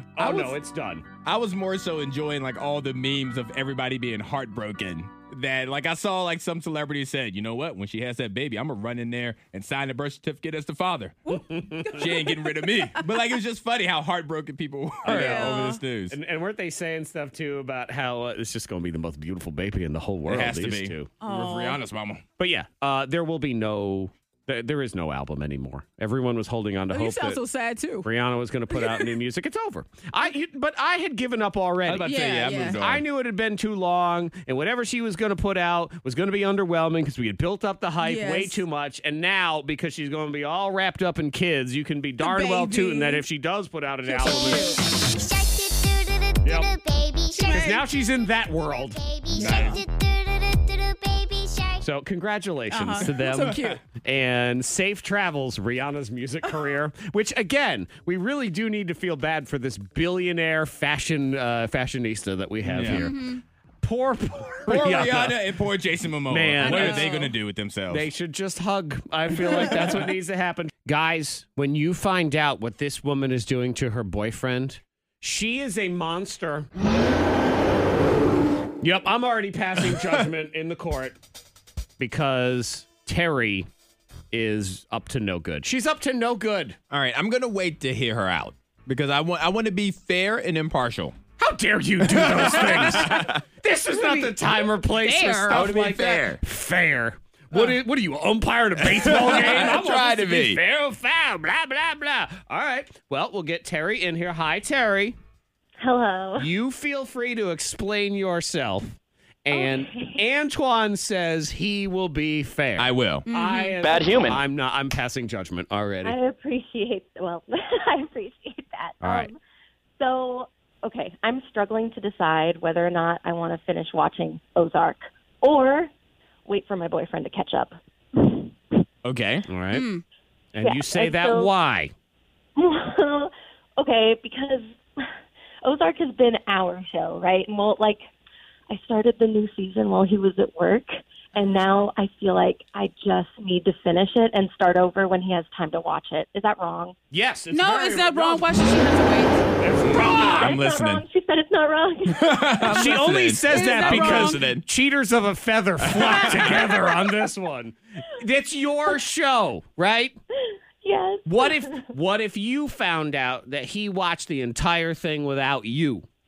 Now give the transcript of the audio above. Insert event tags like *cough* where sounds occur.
I I oh, was- no, it's done. I was more so enjoying like all the memes of everybody being heartbroken. That like I saw like some celebrity said, you know what? When she has that baby, I'm gonna run in there and sign the birth certificate as the father. she ain't getting rid of me. But like it was just funny how heartbroken people were over this news. And, and weren't they saying stuff too about how uh, it's just going to be the most beautiful baby in the whole world? it has these to be. two. Aw. Rihanna's mama. But yeah, uh, there will be no. There, there is no album anymore. Everyone was holding on to Oh, you hope sound that so sad too. Rihanna was going to put out new music. It's over. I you- but I had given up I was already. about to say, yeah, Yeah, yeah. I moved on. I knew it had been too long, and whatever she was going to put out was going to be underwhelming because we had built up the hype way Yes. too much. And now, because she's going to be all wrapped up in kids, you can be darn well baby. tooting that if she does put out an album. it's- Yep. Baby Because shark, now she's in that world. baby shark, do-do-do-do-do, baby shark. So congratulations Uh-huh. to them. So cute. And safe travels, Rihanna's *sighs* music career. Which again, we really do need to feel bad for this billionaire fashion uh, fashionista that we have Yeah. here. Mm-hmm. Poor, poor, Poor Rihanna. Rihanna. and poor Jason Momoa. Man. what I are they know. gonna do with themselves? They should just hug. I feel like that's what needs to happen. Guys, when you find out what this woman is doing to her boyfriend, she is a monster. Yep, I'm already passing judgment in the court because Terry is up to no good. She's up to no good. all right, I'm gonna wait to hear her out because I want I want to be fair and impartial. How dare you do *laughs* those things? this is not be the time or place fair. for I stuff wanna be like that. fair. Fair. What, is, what are you, umpire in a *laughs* baseball game? I want try this to be. Fair or foul, blah, blah, blah. All right. Well, we'll get Terry in here. Hi, Terry. Hello. You feel free to explain yourself. And *laughs* Antoine says he will be fair. I will. I am, Bad human. I'm not. I'm passing judgment already. I appreciate *laughs* well, I appreciate that. All right. Um, so okay, I'm struggling to decide whether or not I want to finish watching Ozark or wait for my boyfriend to catch up. Okay. All right. Hmm. And Yeah, you say and that so- why? Well, *laughs* okay, because Ozark has been our show, right? And well, like I started the new season while he was at work, and now I feel like I just need to finish it and start over when he has time to watch it. Is that wrong? Yes. It's No, very it's not wrong. Why should she have to wait? It's wrong. I'm It's not listening. wrong. She said it's not wrong. *laughs* She only says Is that that because wrong? cheaters of a feather *laughs* *laughs* flock together on this one. It's your show, right? yes. What if what if you found out that he watched the entire thing without you?